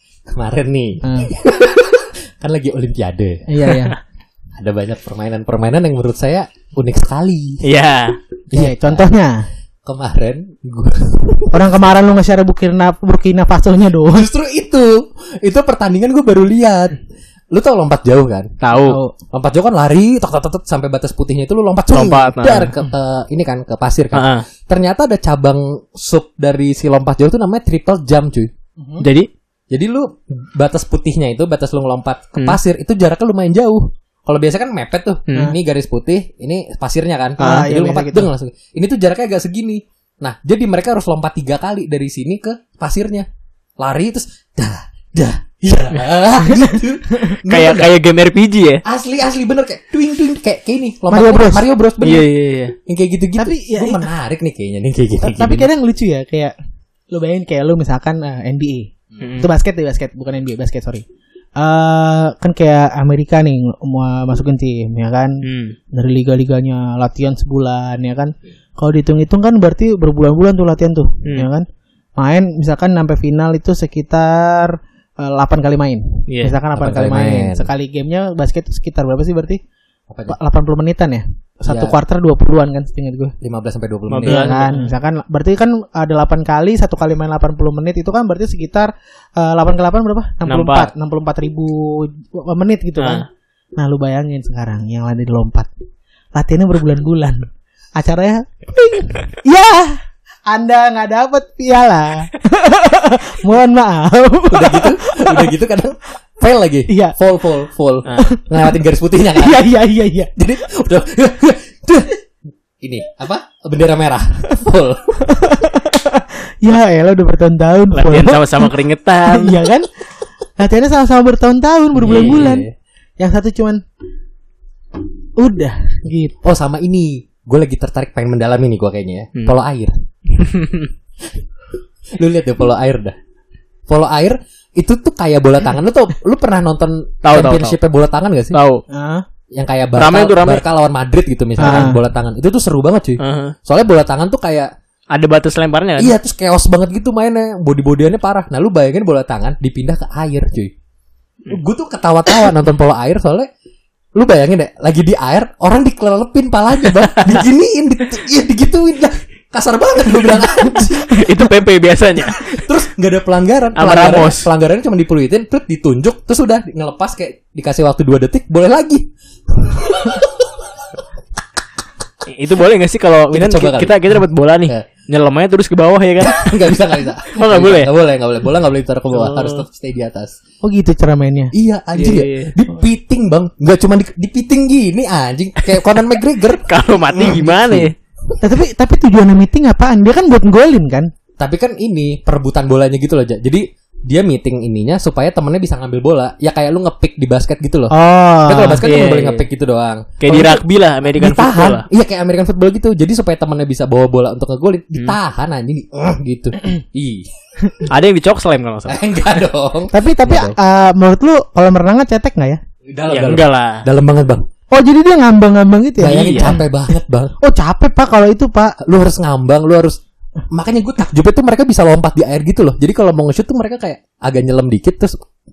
Kemarin nih Hmm, kan lagi Olimpiade, iya iya ada banyak permainan-permainan yang menurut saya unik sekali. Iya. Iya, contohnya Kemarin gue orang kemarin lu nge-share Burkina Burkina Faso-nya doang. justru itu itu pertandingan gue baru lihat. Lu tau lompat jauh kan? Tahu. Oh, Lompat jauh kan lari, tok tok tok, tok, sampai batas putihnya itu lu lompat cuy, Lompat, nah. dar ke, ke ini kan ke pasir kan. Heeh. Ternyata ada cabang sub dari si lompat jauh itu namanya triple jump cuy. Jadi Jadi lu batas putihnya itu batas lu ngelompat ke Hmm. pasir itu jaraknya lumayan jauh. Kalau biasa kan mepet tuh. Hmm. Ini garis putih, ini pasirnya kan. Ah, jadi iya, biasa lu lompat gitu. deng langsung. Ini tuh jaraknya agak segini. Nah, jadi mereka harus lompat tiga kali dari sini ke pasirnya. Lari terus dah dah ya gitu. Bener kayak nggak? kayak game RPG ya. asli asli bener kayak twing twing kayak kayak ini lompat Mario Bros. Mario Bros bener. Iya iya iya. Yang kayak gitu-gitu. Tapi, ya, Gua iya. menarik nih kayaknya nih kayak gitu. tapi kadang lucu ya kayak lu bayangin kayak lu misalkan eh, NBA. Mm. Itu basket deh basket, bukan NBA, basket sorry. Eh kan kayak Amerika nih mau masukin tim ya kan Hmm. dari liga-liganya latihan sebulan ya kan kalau dihitung-hitung kan berarti berbulan-bulan tuh latihan tuh Hmm. ya kan main misalkan sampai final itu sekitar eh, 8 kali main Iya, misalkan 8, 8 kali kali main. main. sekali gamenya basket itu sekitar berapa sih berarti Apa aja? Pa- 80 menitan ya satu Iya. quarter 20-an kan seingat gue 15 sampai 20 15. menit. Iya kan misalkan berarti kan ada 8 kali satu kali main 80 menit itu kan berarti sekitar eh, 8 ke 8 berapa 64 64 ribu menit gitu kan nah lu bayangin sekarang yang lari di lompat latihannya berbulan-bulan acaranya ping ya anda nggak dapet piala mohon maaf udah gitu udah gitu kadang fail lagi Iya. fall fall fall Ah. ngelewatin garis putihnya kan iya iya iya iya jadi udah iya. ini apa bendera merah fall ya elah udah bertahun-tahun Latihan sama-sama keringetan. iya kan latihannya sama-sama bertahun-tahun berbulan-bulan Iya. yang satu cuman udah gitu oh sama ini gue lagi tertarik pengen mendalami nih gue kayaknya ya Hmm. polo air lu lihat deh polo air dah polo air itu tuh kayak bola tangan lu tuh lu pernah nonton Tahu, tahu, championshipnya bola tangan gak sih Tahu. ah yang kayak Barca, Rame tuh, rame. Ah. Barca lawan Madrid gitu Ah. misalkan bola tangan itu tuh seru banget cuy Heeh. soalnya bola tangan tuh kayak Ada batas lemparnya kan? Iya terus chaos banget gitu mainnya Body-bodiannya parah Nah lu bayangin bola tangan Dipindah ke air cuy Hmm. Gue tuh ketawa-tawa nonton bola air Soalnya Lu bayangin deh Lagi di air Orang dikelepin palanya bang Diginiin di, Iya digituin lah Kasar banget gue bilang anjing. Itu PP biasanya. Terus gak ada pelanggaran Sama Pelanggaran- Ramos. Pelanggarannya cuma dipeluitin Terus ditunjuk Terus udah ngelepas kayak Dikasih waktu 2 detik Boleh lagi Itu boleh gak sih kalau Winan, Kita coba kita kali. kita, dapat bola nih. Iya. Nyelamnya terus ke bawah ya kan? Gak bisa gak bisa Oh, nggak Nggak bisa, boleh? Oh. Nggak boleh nggak boleh Bola gak boleh ditaruh ke bawah Harus tetap stay di atas oh gitu cara mainnya Iya anjing Iya, ya. iya, iya. Dipiting bang Gak cuma di, dipiting gini anjing Kayak Conan McGregor kalau mati gimana ya? Nah, tapi tapi tujuannya meeting apaan dia kan buat golin kan Tapi kan ini Perebutan bolanya gitu loh Ja. Jadi Dia meeting ininya Supaya temennya bisa ngambil bola Ya kayak lu ngepick di basket gitu loh oh Kan kalau basket iya, cuma boleh iya. ngepick gitu doang Kayak di Kalau rugby lah, American football ditahan lah. Hmm. iya kayak American football gitu jadi supaya temennya bisa bawa bola untuk ngegolin ditahan anjing di- eh, gitu ih Ada yang di chok slam kalau nggak salah. enggak dong tapi tapi Iya, eh, menurut lu kalau merenangnya cetek nggak ya dalam Ya dalam enggak lah. dalam banget bang oh jadi dia ngambang-ngambang gitu ya bayangin Iya. capek banget bang oh capek pak kalau itu pak lu harus ngambang, lu harus makanya gue takjubnya tuh mereka bisa lompat di air gitu loh. Jadi kalau mau nge-shoot tuh mereka kayak agak nyelam dikit terus